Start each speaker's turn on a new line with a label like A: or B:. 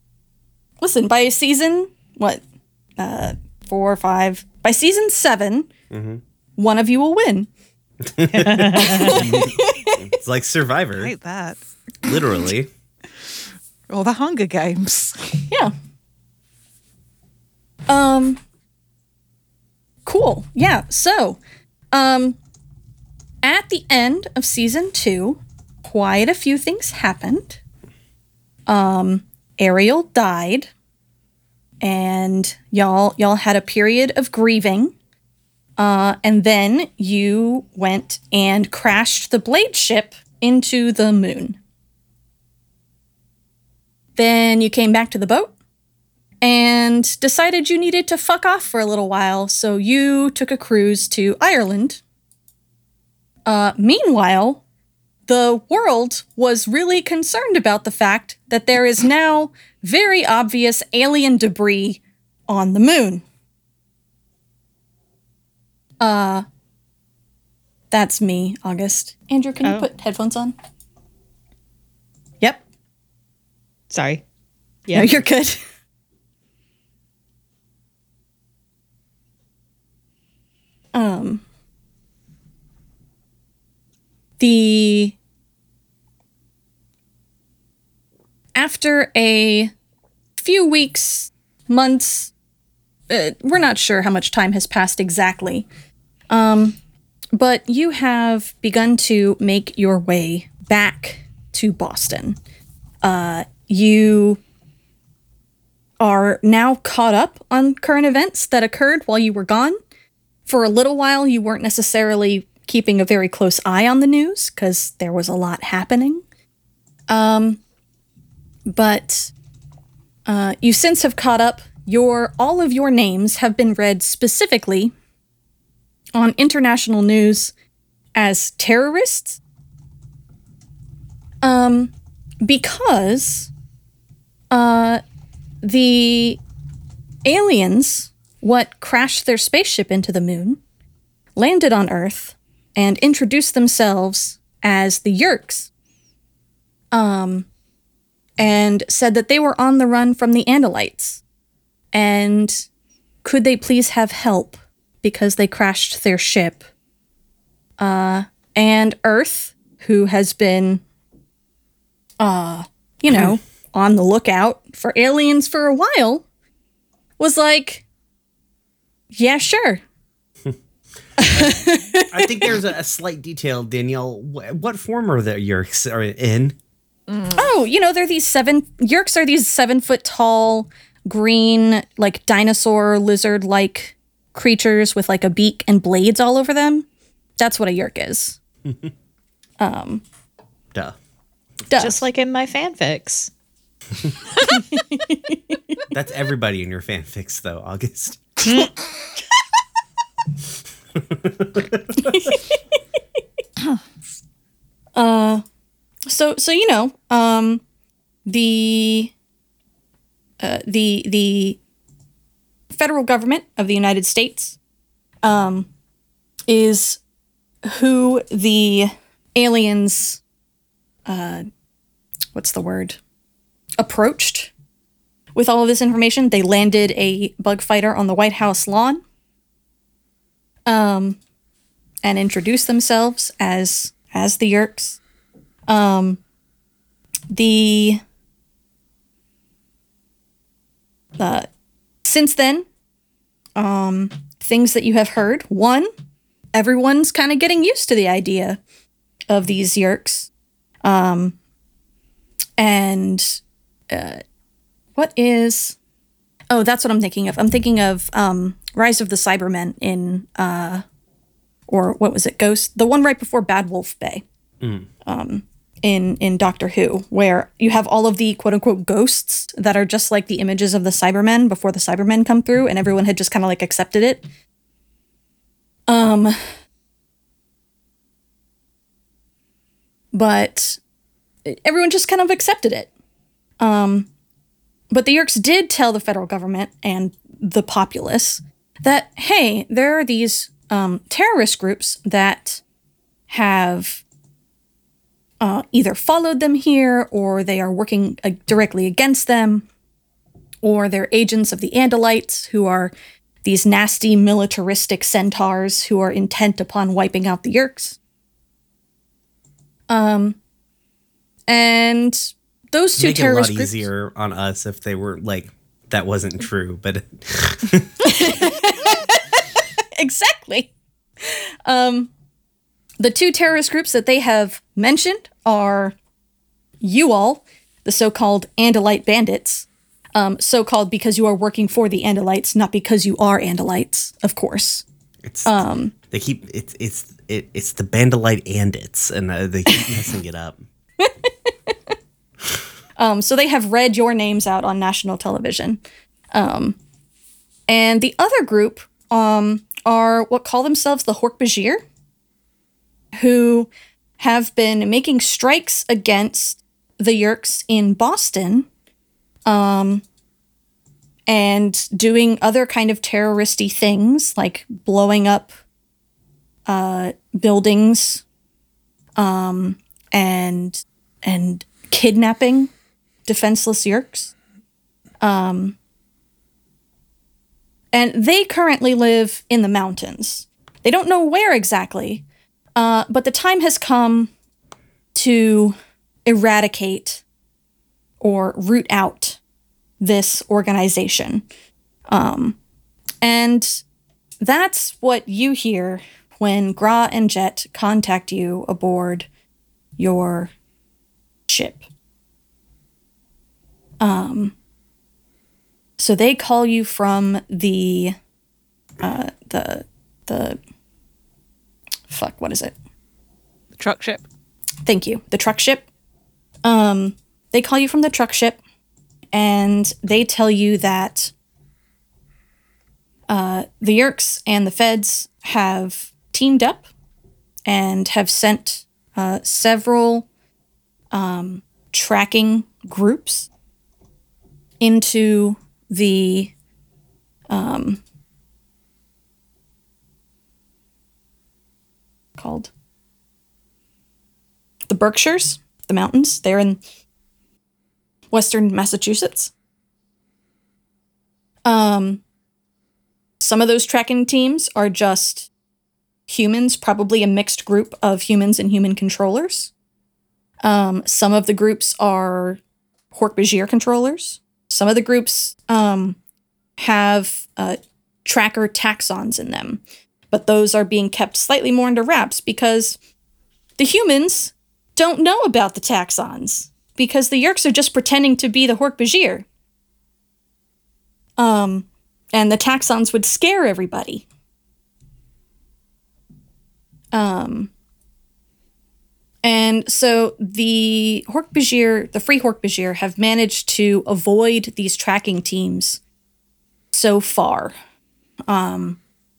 A: listen, by season what? Uh four or five. By season 7 one of you will win.
B: It's like Survivor,
C: Hate that.
B: literally.
C: Or the Hunger Games.
A: Yeah. Um cool. Yeah. So, um, at the end of season two, quite a few things happened. Um, Ariel died, and y'all y'all had a period of grieving. Uh, and then you went and crashed the blade ship into the moon. Then you came back to the boat and decided you needed to fuck off for a little while, so you took a cruise to Ireland. Uh, meanwhile, the world was really concerned about the fact that there is now very obvious alien debris on the moon. Uh, that's me, August. Andrew, can you
D: Oh.
A: put headphones on? Yep.
D: Sorry.
A: No,
D: Yeah.
A: you're good. Um, the after a few weeks, months, uh, we're not sure how much time has passed exactly. Um, but you have begun to make your way back to Boston. Uh, you are now caught up on current events that occurred while you were gone. For a little while, you weren't necessarily keeping a very close eye on the news because there was a lot happening. Um, but uh, you since have caught up. Your all of your names have been read specifically on international news as terrorists. Um, because uh, the aliens, what crashed their spaceship into the moon, landed on Earth and introduced themselves as the Yeerks. Um, and said that they were on the run from the Andalites. And could they please have help because they crashed their ship? Uh, and Earth, who has been, uh, you know, on the lookout for aliens for a while, was like, yeah, sure.
B: I think there's a, a slight detail, Danielle. Wh- What form are the are in? Mm-hmm.
A: Oh, you know, they're these seven Yeerks are these seven foot tall, green, like dinosaur lizard like creatures with like a beak and blades all over them. That's what a Yeerk is.
B: Um, duh.
A: Duh.
D: Just like in my fanfics.
B: That's everybody in your fanfics, though, August.
A: Uh, so so you know, um the uh, the the federal government of the United States um is who the aliens uh what's the word approached with all of this information. They landed a bug fighter on the white house lawn um and introduced themselves as as the yeerks um the uh since then um things that you have heard. One everyone's kind of getting used to the idea of these yeerks. Um and uh what is oh that's what i'm thinking of. I'm thinking of um rise of the cybermen in uh or what was it? Ghost the one right before bad wolf bay. Um in in doctor who where you have all of the quote unquote ghosts that are just like the images of the cybermen before the cybermen come through and everyone had just kind of like accepted it. Um but everyone just kind of accepted it. Um but the Yeerks did tell the federal government and the populace that, hey, there are these um, terrorist groups that have uh, either followed them here or they are working uh, directly against them, or they're agents of the Andalites who are these nasty militaristic centaurs who are intent upon wiping out the Yeerks. Um, and those two
B: Make it a lot
A: groups.
B: easier on us if they were like that wasn't true, but
A: exactly. Um, the two terrorist groups that they have mentioned are you all, the so-called Andalite bandits. Um, so-called because you are working for the Andalites, not because you are Andalites, of course.
B: It's um they keep it's it's it, it's the Bandolite Andits, and uh, they keep messing it up.
A: Um, so they have read your names out on national television. Um, and the other group um, are what call themselves the Hork-Bajir, who have been making strikes against the Yeerks in Boston um, and doing other kind of terroristy things like blowing up uh, buildings um, and and kidnapping defenseless Yeerks. Um, and they currently live in the mountains. They don't know where exactly, uh, but the time has come to eradicate or root out this organization. Um, and that's what you hear when Gra and Jet contact you aboard your ship. Um, so they call you from the, uh, the, the, fuck, what is it?
C: The truck ship.
A: Thank you. The truck ship. Um, they call you from the truck ship and they tell you that uh, the Yeerks and the feds have teamed up and have sent uh, several um, tracking groups into the um, called the Berkshires, the mountains. They're in western Massachusetts. Um, some of those tracking teams are just humans, probably a mixed group of humans and human controllers. Um, some of the groups are Hork-Bajir controllers. Some of the groups um, have uh, tracker taxxons in them, but those are being kept slightly more under wraps because the humans don't know about the taxxons because the Yeerks are just pretending to be the Hork-Bajir. Um, and the taxxons would scare everybody. Um, and so the Hork-Bajir, the Free Hork-Bajir, have managed to avoid these tracking teams so far. Um,